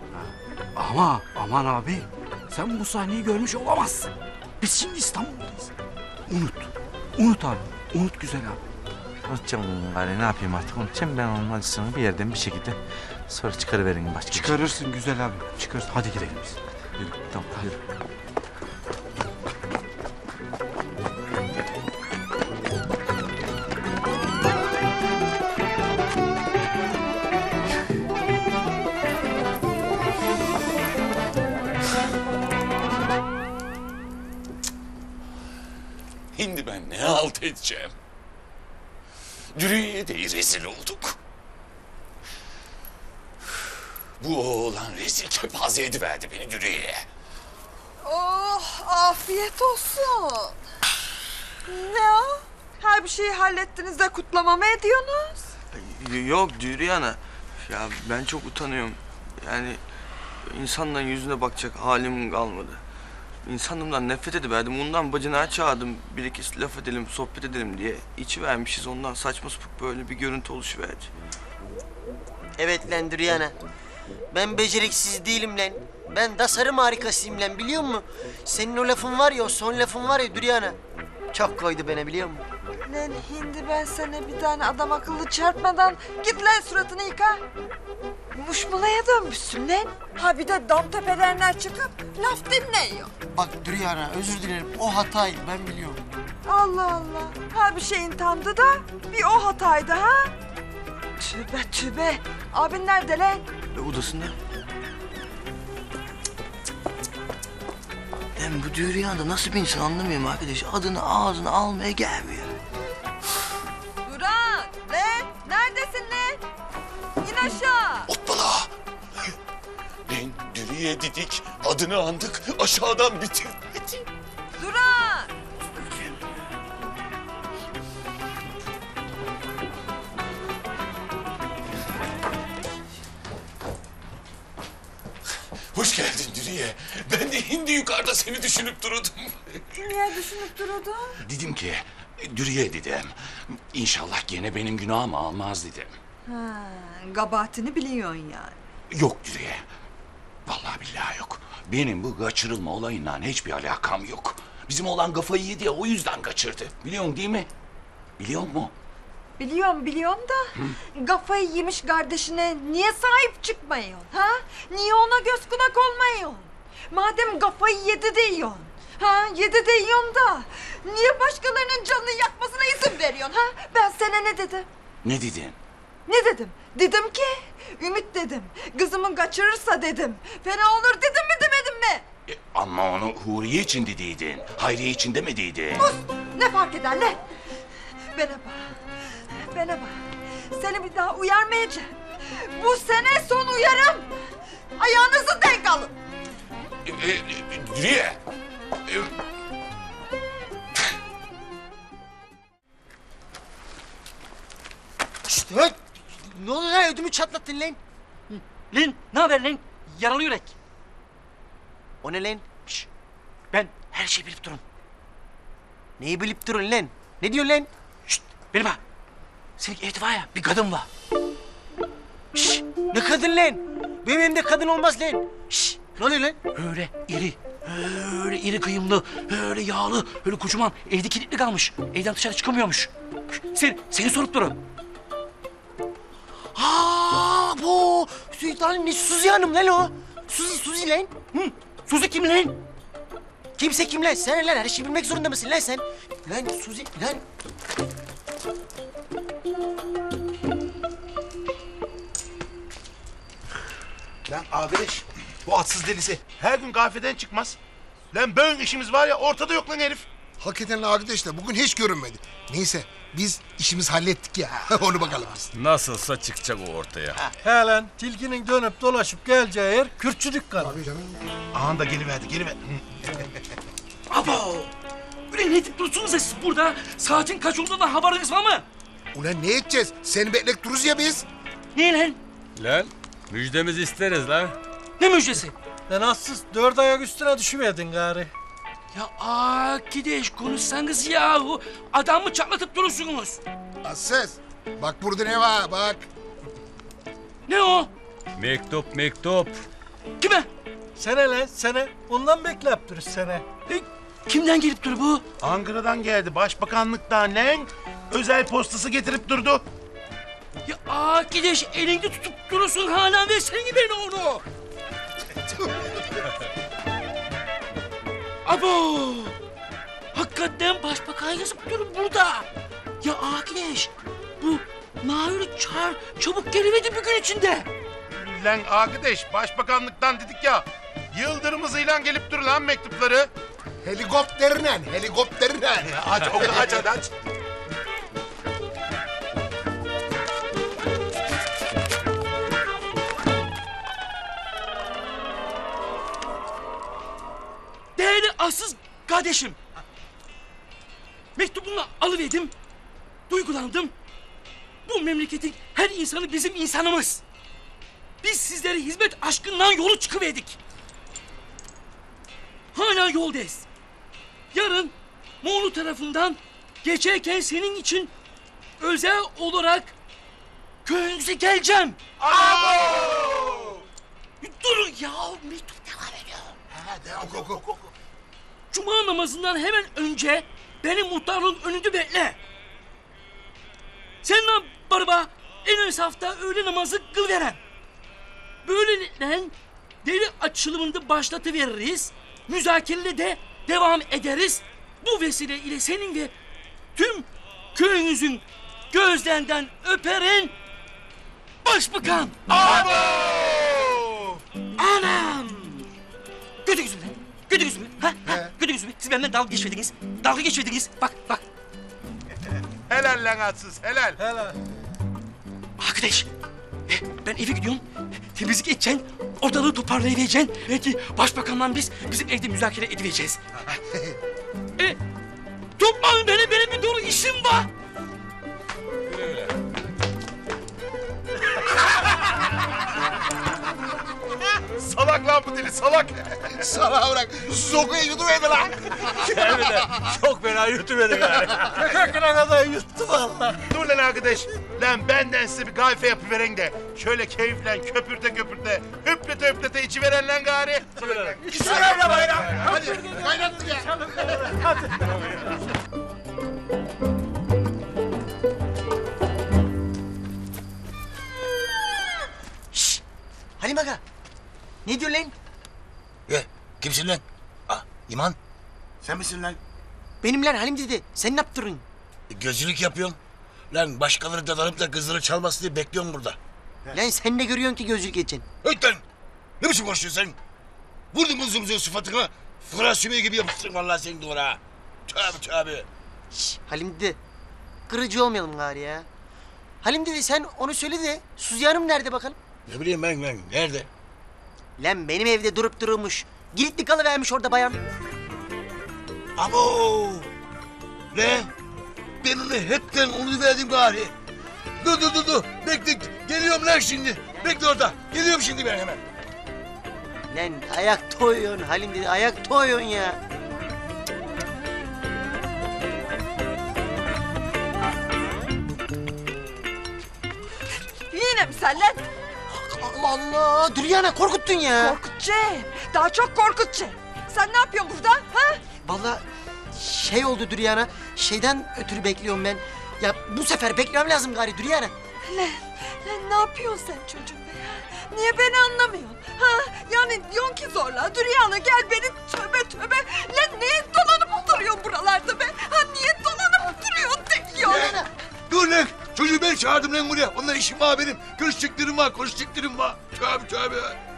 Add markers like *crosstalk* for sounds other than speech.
Ama aman abi sen bu sahneyi görmüş olamazsın. Biz şimdi İstanbul'dayız. Unut. Unut abi. Unut güzel abi. Unutacağım gari ne yapayım artık unutacağım ben onun acısını bir yerden bir şekilde sonra çıkarıverin başka bir şey. Çıkarırsın güzel abi. Çıkarırsın. Hadi gidelim biz. Yürü tamam olsun. Ne o? Her bir şeyi hallettiniz de kutlama mı ediyorsunuz? Yok Dürüyana. Ya ben çok utanıyorum. Yani insanların yüzüne bakacak halim kalmadı. İnsanlığımdan nefret ediverdim. Ondan bacına çağırdım. Bir iki laf edelim, sohbet edelim diye. İçi vermişiz ondan saçma sapık böyle bir görüntü oluşuverdi. Evet lan Düryana. Ben beceriksiz değilim lan. Ben tasarım harikasıyım lan biliyor musun? Senin o lafın var ya, o son lafın var ya Düryana. Çok koydu beni biliyor musun? Lan hindi ben sana bir tane adam akıllı çarpmadan git lan suratını yıka. Muşmulaya dönmüşsün lan. Ha bir de dam tepelerine çıkıp laf dinliyor. Bak Düryana özür dilerim. O hataydı ben biliyorum. Allah Allah. Her bir şeyin tamdı da bir o hataydı ha. Tübe tübe. Abin nerede lan? Ve odasında. Ben bu Dürüyan'da nasıl bir insan anlamıyorum arkadaş. Adını ağzına almaya gelmiyor. Duran! Lan! Neredesin lan? İn aşağı! Hoppala! Ben Dürüye dedik, adını andık, aşağıdan bitir. Duran! Hoş geldin Dürüye. Ben de hindi yukarıda seni düşünüp dururdum. Niye düşünüp durudun? Dedim ki, Dürüye dedim. İnşallah gene benim günahımı almaz dedim. Ha, kabahatini biliyorsun yani. Yok Dürüye. Vallahi billahi yok. Benim bu kaçırılma olayından hiçbir alakam yok. Bizim olan kafayı yedi ya o yüzden kaçırdı. Biliyorsun değil mi? Biliyor mu? Biliyorum biliyorum da kafayı yemiş kardeşine niye sahip çıkmıyorsun ha? Niye ona göz kulak olmuyorsun? Madem kafayı yedi diyorsun. Ha yedi diyorsun da niye başkalarının canını yakmasına izin veriyorsun ha? Ben sana ne dedim? Ne dedin? Ne dedim? Dedim ki Ümit dedim. Kızımı kaçırırsa dedim. Fena olur dedim mi demedim mi? Ama onu Huriye için dediydin. Hayriye için demediydin. Sus! Ne fark eder lan? Bana bak. Bana bak. Seni bir daha uyarmayacağım. Bu sene son uyarım. Ayağınızı denk alın. E, e. E, Şşt! Ne oluyor lan ödümü çatlattın lan? Lan ne haber lan? Yaralı yürek. O ne lan? Şş, ben her şeyi bilip durun. Neyi bilip durun lan? Ne diyorsun lan? Şşt benim ha. Senin evde var ya bir kadın var. Şşt! Ne kadın lan? Benim evimde kadın olmaz lan. Şşt! Ne oluyor lan? Öyle iri, öyle iri kıyımlı, öyle yağlı, öyle kocaman. Evde kilitli kalmış. Evden dışarı çıkamıyormuş. Sen, seni sorup durun. Aa bu Sultan ne Suzi Hanım lan o? Suzi Suzi lan. Hı, Suzi kim lan? Kimse kim lan? Sen lan her şeyi bilmek zorunda mısın lan sen? Lan Suzi lan. Lan arkadaş, bu atsız delisi her gün kahveden çıkmaz. Lan böyle işimiz var ya ortada yok lan herif. Hakikaten arkadaş da bugün hiç görünmedi. Neyse biz işimizi hallettik ya. *laughs* Onu bakalım biz. Nasılsa çıkacak o ortaya. He lan tilkinin dönüp dolaşıp geleceği yer kürtçü dükkanı. Aha da geliverdi, geliver. Abo! Ulan ne dursunuz siz burada? Saatin kaç olduğundan haberiniz var mı? Ulan ne edeceğiz? Seni beklek dururuz ya biz. Ne lan? Lan müjdemizi isteriz lan. Ne müjdesi? Lan assız dört ayak üstüne düşüverdin gari. Ya arkadaş konuşsanız yahu. Adamı çatlatıp durursunuz. Asses. Bak burada ne var bak. Ne o? Mektup mektup. Kime? Sene lan sene. Ondan bekleyip duruz sene. E, kimden gelip dur bu? Ankara'dan geldi, başbakanlıktan lan. Özel postası getirip durdu. Ya arkadaş elinde tutup durursun hala versene beni onu. *laughs* Abo! Hakikaten başbakan yazıp durun burada. Ya arkadaş bu Naür'ü çağır çabuk geliverdi bir gün içinde. Lan arkadaş, başbakanlıktan dedik ya. Yıldırım hızıyla gelip dur lan mektupları. Helikopterle, helikopterle. Aç, aç hadi aç. Değerli arsız kardeşim. Mektubunu alıverdim. Duygulandım. Bu memleketin her insanı bizim insanımız. Biz sizlere hizmet aşkından yolu çıkıverdik. Hala yoldayız. Yarın Moğolu tarafından geçerken senin için özel olarak köyünüze geleceğim. Durun ya mektup. Cuma namazından hemen önce beni muhtarlığın önünde bekle. Sen lan barba en ön safta öğle namazı kıl veren. Böylelikle deli açılımında başlatıveririz. Müzakerele de devam ederiz. Bu vesile ile senin ve tüm köyünüzün gözlerinden öperen başbakan. Anam! Gördünüz mü? Ha? ha? Gördünüz mü? Siz benden dalga geçmediniz. Dalga geçmediniz. Bak bak. *laughs* Helal lan atsız helal. Helal. Arkadaş e, ben eve gidiyorum. Temizlik edeceksin. Ortalığı toparlayabileceksin. Belki başbakanla biz bizim evde müzakere edileceğiz. *laughs* e, tutmayın beni. Benim bir dolu işim var. Salak lan bu deli salak. Salağa bırak. Zokuya yuduverdi lan. De çok fena yutuverdi gari. Köküne kadar yuttu valla. Dur lan arkadaş. Lan benden size bir kahve yapıveren de şöyle keyifle köpürte köpürte hüplete hüplete içiveren lan gari. Söyle bayram. Hadi kaynattı ya. Halim Aga. Ne diyor lan? Ye, kimsin lan? Ah, İman. Sen misin lan? Benim lan Halim dedi. Sen ne yaptırın? E, Gözlülük yapıyorsun. Lan başkaları dadanıp da kızları çalmasın diye bekliyorum burada. Lan sen ne görüyorsun ki gözlük geçin? Öt lan! Ne biçim konuşuyorsun sen? Vurdum bu zımzığı sıfatına. Fırat sümüğü gibi yapıştırın vallahi seni duvara. Tövbe tövbe. Halim dedi. Kırıcı olmayalım gari ya. Halim dedi sen onu söyle de Suzi Hanım nerede bakalım? Ne bileyim ben ben. Nerede? Lan benim evde durup durmuş. Giritli kalıvermiş orada bayan. Abo! Ne? Ben onu hepten unutuverdim gari. Dur dur dur dur. Bekle. Geliyorum lan şimdi. Bekle orada. Geliyorum şimdi ben hemen. Lan ayak toyuyorsun Halim dedi. Ayak toyuyorsun ya. Yine mi sen lan? Allah Allah. Düryana korkuttun ya. Korkutacağım. Daha çok korkutacağım. Sen ne yapıyorsun burada? Ha? Vallahi şey oldu Düryana. Şeyden ötürü bekliyorum ben. Ya bu sefer beklemem lazım gari Düryana. Lan, lan ne yapıyorsun sen çocuğum be ya? Niye beni anlamıyorsun? Ha? Yani diyorsun ki zorla Düryana gel beni töbe töbe. Lan niye dolanıp duruyorsun buralarda be? Ha niye dolanıp duruyorsun diyor. Dur lan. Çocuğu ben çağırdım lan buraya. Onlar işim var benim. Görüşeceklerim var, konuşacaklarım var. Tövbe tövbe.